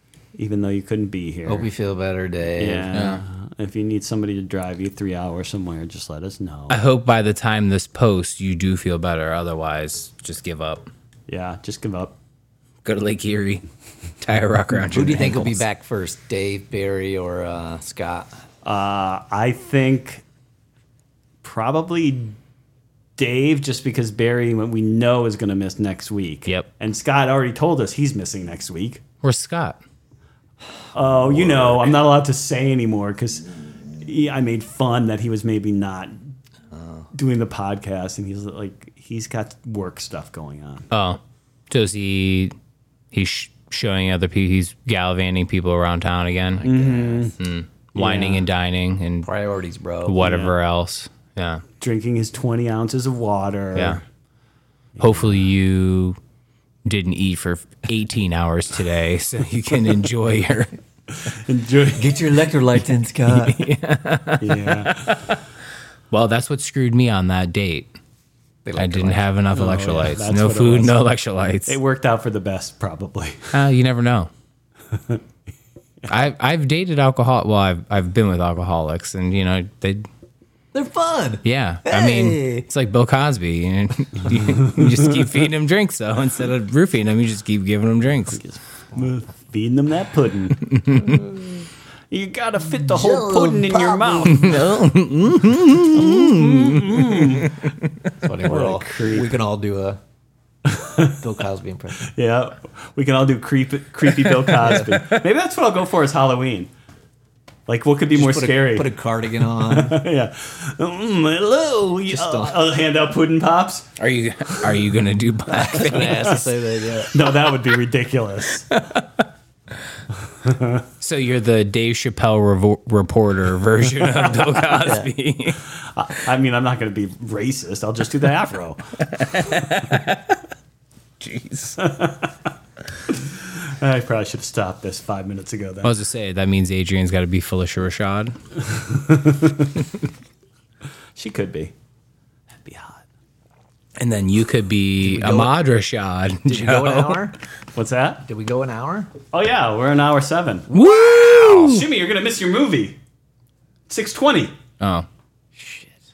even though you couldn't be here. Hope you feel better, Dave. yeah. If you need somebody to drive you three hours somewhere, just let us know. I hope by the time this post, you do feel better. Otherwise, just give up. Yeah. Just give up. Go to Lake Erie, tie a rock around your Who do you think will be ankles. back first, Dave, Barry, or uh, Scott? I think probably Dave, just because Barry, what we know, is going to miss next week. Yep. And Scott already told us he's missing next week. Where's Scott? Oh, you know, I'm not allowed to say anymore because I made fun that he was maybe not doing the podcast, and he's like, he's got work stuff going on. Oh, so is he? He's sh- showing other people. He's gallivanting people around town again, Mm-hmm. Mm. whining Yeah. and dining and Priorities, bro. whatever else. Yeah, Drinking his 20 ounces of water. yeah. Hopefully you didn't eat for 18 hours today, so you can enjoy your. Enjoy- Get your electrolytes in, Scott. yeah. Well, that's what screwed me on that date. I didn't have enough electrolytes. Oh, that's no what it food, was. no electrolytes. It worked out for the best, probably. Uh, you never know. I've I've dated alcohol. Well, I've I've been with alcoholics, and you know they. They're fun. Yeah, I mean Hey. it's like Bill Cosby. You, you, you just keep feeding him drinks, though. Instead of roofing him, you just keep giving him drinks. Feeding them that pudding. you got to fit the whole pudding in your mouth. Funny, we're Mm-hmm. a all, creep. we can all do a Bill Cosby impression. Yeah, we can all do creepy, creepy Bill Cosby. Maybe that's what I'll go for is Halloween. Like, what could be more put scary? A, put a cardigan on. yeah. Mm, hello. you- Just I'll, don't- I'll hand out pudding pops. Are you are you gonna do black? Gonna ask to say that, yeah. No, that would be ridiculous. so you're the Dave Chappelle revo- reporter version of Bill Cosby. I mean, I'm not going to be racist. I'll just do the afro. Jeez. I probably should have stopped this five minutes ago. Then. I was to say that means Adrian's got to be Felicia Rashad. she could be. That'd be hot. And then you could be go- Ahmad Rashad. Did we go an hour? What's that? Did we go an hour? Oh, yeah, we're an hour seven. Woo! Jimmy, you're going to miss your movie. 620. Oh. Shit.